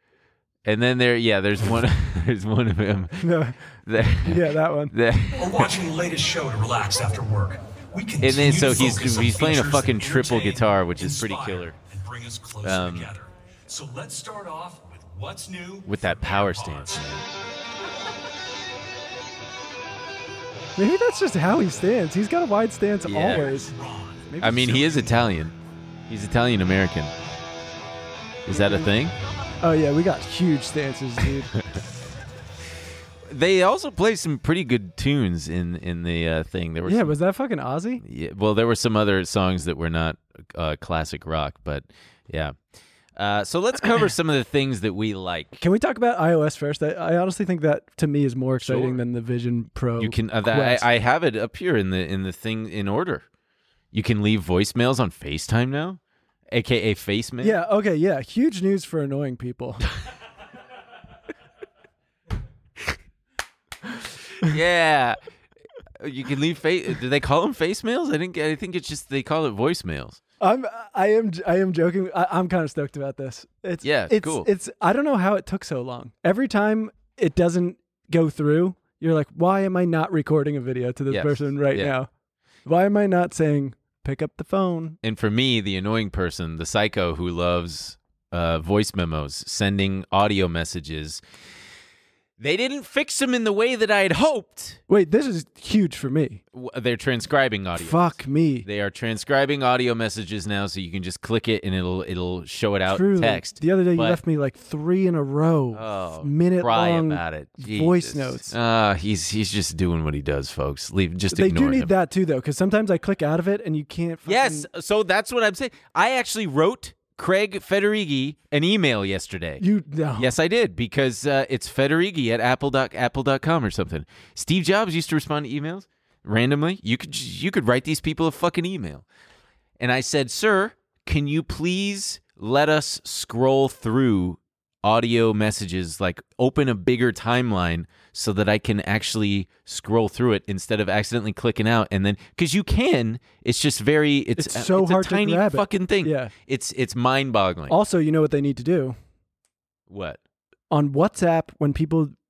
And then there, yeah, there's one. there's one of him. No. That, yeah, that one. that- Or watching the latest show to relax after work. We can. and then so he's he's playing a fucking triple guitar, which is pretty killer. And bring us closer Um, together. So let's start off with what's new. With that power stance. Maybe that's just how he stands. He's got a wide stance Yeah. always. Ron, Maybe I mean, it's- he is Italian. He's Italian American. Is that a thing? Oh yeah, we got huge stances, dude. They also play some pretty good tunes in in the uh, thing. There were yeah, some- was that fucking Ozzy? yeah, well, there were some other songs that were not uh, classic rock, but yeah. Uh, so let's cover some of the things that we like. Can we talk about iOS first? I, I honestly think that to me is more exciting Sure. than the Vision Pro. You can uh, that, Quest. I, I have it up here in the in the thing in order. You can leave voicemails on FaceTime now, aka FaceMail. yeah, okay, yeah. Huge news for annoying people. yeah. You can leave face. Do they call them face mails? I didn't. get- I think it's just they call it voicemails. I'm I am I am joking. I, I'm kind of stoked about this. It's Yeah, it's cool. it's I don't know how it took so long. Every time it doesn't go through, you're like, why am I not recording a video to this Yes, person right yeah. now? Why am I not saying pick up the phone? And for me, the annoying person, the psycho who loves uh, voice memos, sending audio messages, they didn't fix them in the way that I had hoped. Wait, this is huge for me. W- They're transcribing audio. Fuck me. They are transcribing audio messages now, so you can just click it and it'll it'll show it out Truly. text. The other day But- you left me like three in a row, Oh, minute cry long about it. voice Jesus. notes. Ah, he's he's just doing what he does, folks. Leave just they ignore do need him. that too, though, because sometimes I click out of it and you can't. Fucking, Yes, so that's what I'm saying. I actually wrote Craig Federighi an email yesterday. you no. Yes, I did because uh, it's Federighi at apple doc, apple.com or something. Steve Jobs used to respond to emails randomly. You could you could write these people a fucking email. And I said, "Sir, can you please let us scroll through audio messages, like open a bigger timeline so that I can actually scroll through it instead of accidentally clicking out and then because you can. It's just very it's, It's so hard a to tiny grab it. fucking thing. Yeah. It's it's mind boggling. Also, you know what they need to do? what? On WhatsApp, when people